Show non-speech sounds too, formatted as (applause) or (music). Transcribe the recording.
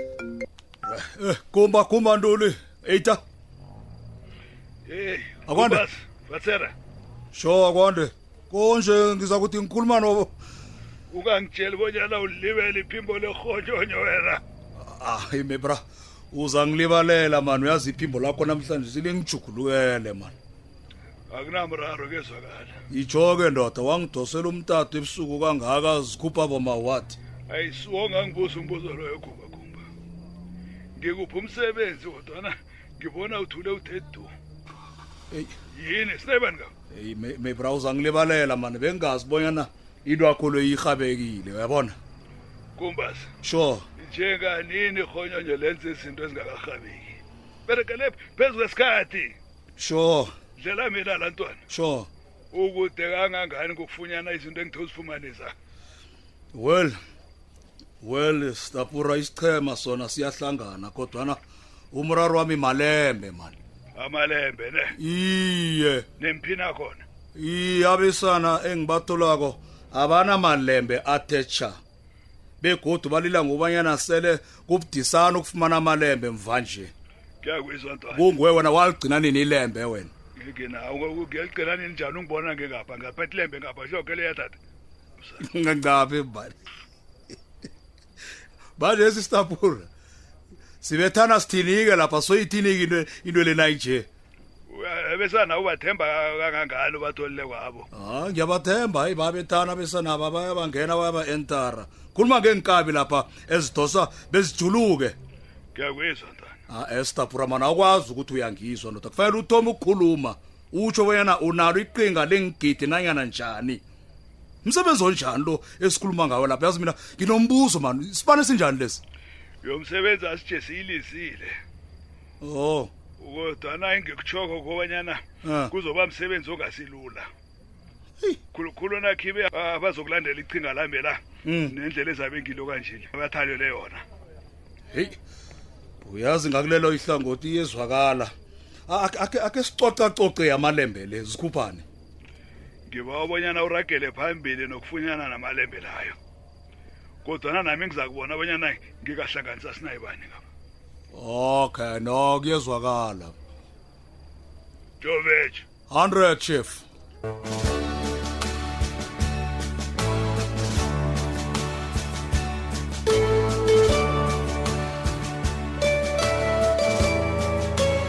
Eh, gumba gumba ntuli eita Eh, Akwande. Kubas, Vatsera, sho akwande konje ngiza kuthi ngikhuluma nobo ungangitsheli bonyana ulibele iphimbo lerhotyonyo wena. hayi me bra uza ngilibalela mani uyazi iphimbo lakho namhlanje silingijugulukele mani Akunamraro kezwakala. itsho ke ndoda wangidosela umtato ebusuku kangaka zikhupha bomawadi Ayisuwo ngangibuza umbuzo loyo Gumba Gumba. Ngikupha umsebenzi kodwana ngibona uthule uthe du. Eyi. Yini sinebani ka? eyi me- me bra uza ngilibalela mani bengazi bonyana into yakho lo yirhabekile uyabona Gumbas, sure njenganini irhonyonyo lenze izinto ezingakarhabeki. Berekele phezu kwesikhathi. sure Dlela mina lantwana. sure Ukude kangangani ngokufunyana izinto engithe uzifumanisa. well well stapura isichema sona siyahlangana kodwana umraro wami malembe mani Amalembe ne. iye Nemphina khona. iyabesana engibatholako abanamalembe atecha begodu balila ngobanyana sele kubudisana ukufumana amalembe mvanje Kuyakwizwa ntwana. kunguwe wena waligcina nini ilembe wena (laughs) Nginawo ngiyaligcina nini njani ungibona ngengapha ngaphethe lembe ngapha shoke leya tata. ngangaphi (laughs) mbani manje sistapura sibethana sithini-ke lapha soyithini-ke into- into lena nje Eh, Besana ubathemba kangangani ubatholile kwabo. ha Ah, ngiyabathemba hayi babethana besanaba bayabangena bayaba-entara khuluma ngenkabi lapha ezidosa bezijuluke Kuyakwizwa ntwana. Ah, Esther Puramana akwazi ukuthi uyangizwa ndoda. Kufanele uthome ukukhuluma. Utsho wena unalo iqinga lengigidi nanyana njani. Umsebenzi onjani lo esikhuluma ngawo lapha? Yazi mina nginombuzo man. Isibane sinjani lesi? Yomsebenzi asije siyilisile. Oh, Kodwa naye ngikuchoko kobanyana Ah. kuzoba umsebenzi ongasilula. Khulukhulu nakhibe abazokulandela ichinga lambe la. Nendlela ezabe ngilo kanjini. Abathalele yona. hey. Uyazi ngakulelo ihlangothi iyezwakala. Ah, Ake ake- ake sicoca coce yamalembe le zikhuphane. ngiba obonyana uragele phambili nokufunyana namalembe layo kodwana nami ngiza kubona obonyana ngikahlanganisa sinayibani ngapha Okay, no kuyezwakala. jovejo 100 chief.